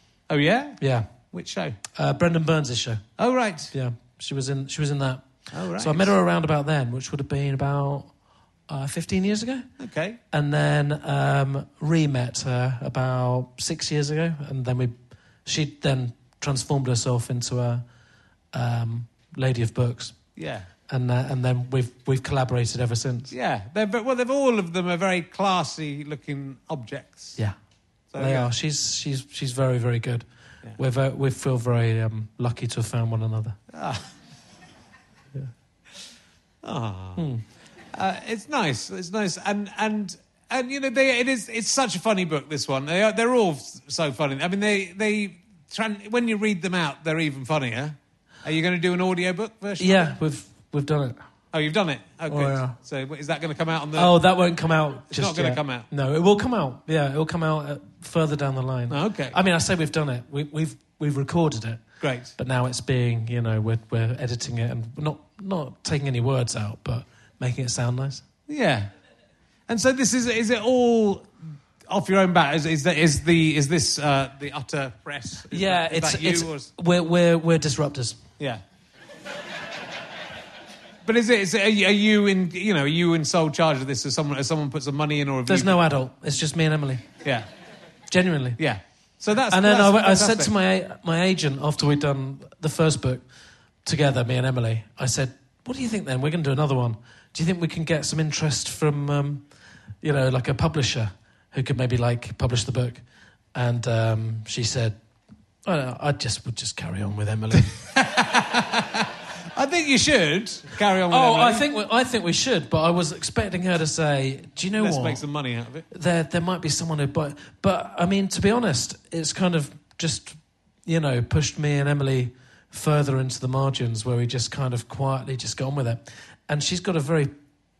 Oh yeah. Yeah, Which show? uh, Brendan Burns' show. Oh right. Yeah, she was in she was in that. Oh right. So I met her around about then, which would have been about uh, fifteen years ago. Okay. And then um, re-met her about six years ago, and then we she then transformed herself into a um, lady of books, Yeah. and uh, and then we've we've collaborated ever since. Yeah. They're ve- well. They've all of them are very classy looking objects. Yeah. So, they yeah. are. She's she's she's very very good. We're very, we feel very um, lucky to have found one another. Uh, it's nice. It's nice. And and and you know they. It is. It's such a funny book. This one. They are. They're all s- so funny. I mean they they. tran- When you read them out, they're even funnier. Are you going to do an audiobook version? of Yeah, it? we've we've done it. Oh, you've done it. Oh, good. yeah. So is that going to come out on the? Oh, that won't come out. It's just not gonna yet. come out. No, it will come out. Yeah, it will come out uh, further down the line. Oh, okay. I mean, I say we've done it. We, we've we've recorded it, Great. but now it's being you know we're we're editing it and not not taking any words out, but making it sound nice. Yeah. And so this is is it all off your own bat? Is is, that, is the is this uh, the utter press? Is yeah, that- is it's that you it's or, we're we're we're disruptors. yeah. But is it, is it are, you, are you in you know are you in sole charge of this? Has someone has someone put some money in or have There's you, no adult. It's just me and Emily. yeah Genuinely. yeah. So that's and then that's I, went- I said fantastic. to my my agent after we'd done the first book together, me and Emily, I said, "What do you think? Then we're going to do another one. Do you think we can get some interest from, um, you know, like a publisher who could maybe like publish the book?" And um, she said, "I don't know, I just would just carry on with Emily." I think you should carry on. With oh, Emily. I think we, I think we should, but I was expecting her to say, "Do you know let's what? make some money out of it. there there might be someone who buy but I mean to be honest, it's kind of just you know pushed me and Emily further into the margins where we just kind of quietly just got on with it. And she's got a very